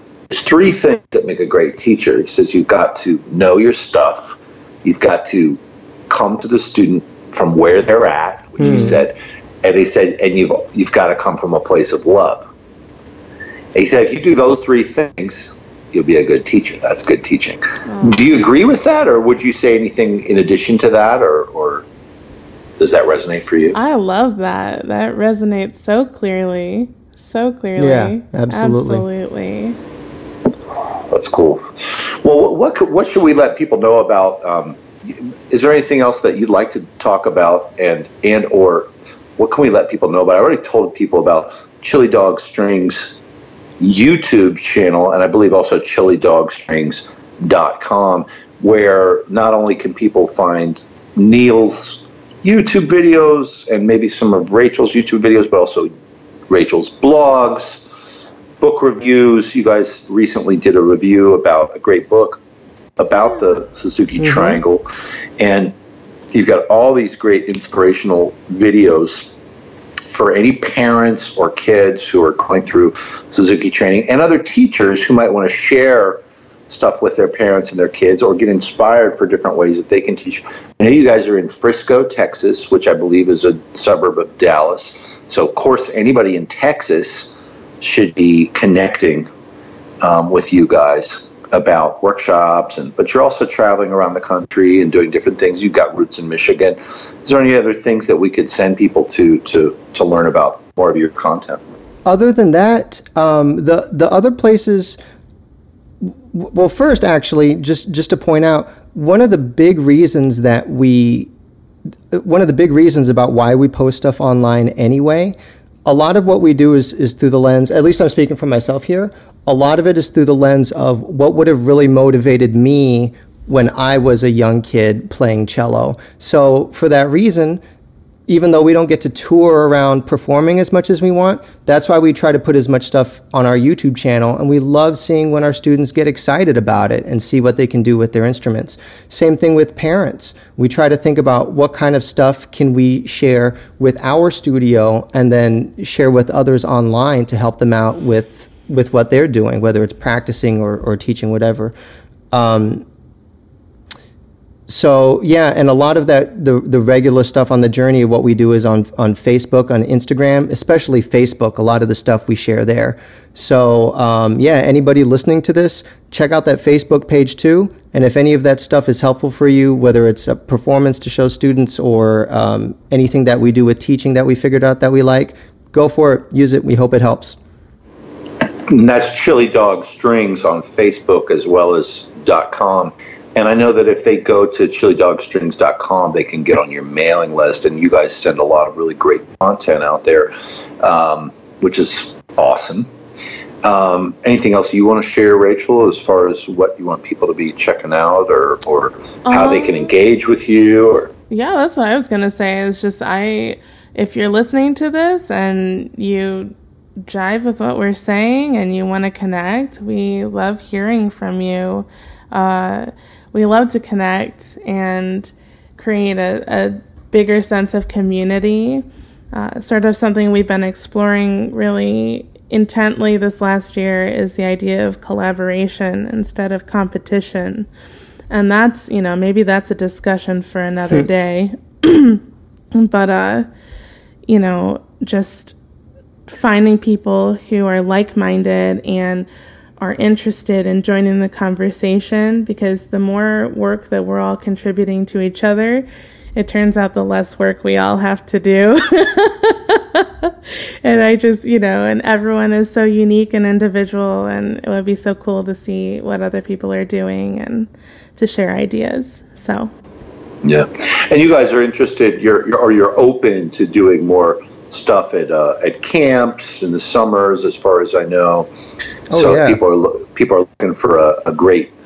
There's three things that make a great teacher. He says you've got to know your stuff, you've got to come to the student from where they're at, which you said, and he said, and you've you've got to come from a place of love. And he said if you do those three things, you'll be a good teacher. That's good teaching. Do you agree with that, or would you say anything in addition to that, or or does that resonate for you? I love that. That resonates so clearly. So clearly. Yeah, absolutely. Absolutely. That's cool. Well, what could, what should we let people know about? Um, is there anything else that you'd like to talk about and and or what can we let people know about? I already told people about Chili Dog Strings YouTube channel, and I believe also chilidogstrings.com, where not only can people find Neil's YouTube videos and maybe some of Rachel's YouTube videos, but also Rachel's blogs, book reviews. You guys recently did a review about a great book about the Suzuki mm-hmm. Triangle, and you've got all these great inspirational videos for any parents or kids who are going through Suzuki training and other teachers who might want to share stuff with their parents and their kids or get inspired for different ways that they can teach. I know you guys are in Frisco, Texas, which I believe is a suburb of Dallas. So, of course, anybody in Texas should be connecting um, with you guys about workshops and but you're also traveling around the country and doing different things. You've got roots in michigan. Is there any other things that we could send people to to to learn about more of your content? Other than that um, the the other places well first actually just just to point out one of the big reasons that we one of the big reasons about why we post stuff online anyway a lot of what we do is, is through the lens at least i'm speaking for myself here a lot of it is through the lens of what would have really motivated me when I was a young kid playing cello. So, for that reason, even though we don't get to tour around performing as much as we want, that's why we try to put as much stuff on our YouTube channel. And we love seeing when our students get excited about it and see what they can do with their instruments. Same thing with parents. We try to think about what kind of stuff can we share with our studio and then share with others online to help them out with with what they're doing, whether it's practicing or, or teaching, whatever. Um, so yeah, and a lot of that the the regular stuff on the journey. What we do is on on Facebook, on Instagram, especially Facebook. A lot of the stuff we share there. So um, yeah, anybody listening to this, check out that Facebook page too. And if any of that stuff is helpful for you, whether it's a performance to show students or um, anything that we do with teaching that we figured out that we like, go for it. Use it. We hope it helps. And that's Chili Dog Strings on Facebook as well as .com. And I know that if they go to chilidogstrings.com, they can get on your mailing list. And you guys send a lot of really great content out there, um, which is awesome. Um, anything else you want to share, Rachel, as far as what you want people to be checking out or, or how um, they can um, engage with you? Or Yeah, that's what I was going to say. Is just I, if you're listening to this and you jive with what we're saying and you want to connect, we love hearing from you. Uh, we love to connect and create a, a bigger sense of community. Uh, sort of something we've been exploring really intently this last year is the idea of collaboration instead of competition. And that's, you know, maybe that's a discussion for another hmm. day. but, uh, you know, just finding people who are like minded and are interested in joining the conversation because the more work that we're all contributing to each other, it turns out the less work we all have to do. and I just, you know, and everyone is so unique and individual, and it would be so cool to see what other people are doing and to share ideas. So, yeah. And you guys are interested, you're, you're or you're open to doing more stuff at uh, at camps in the summers, as far as I know. Oh, so yeah. people are people are looking for a, a great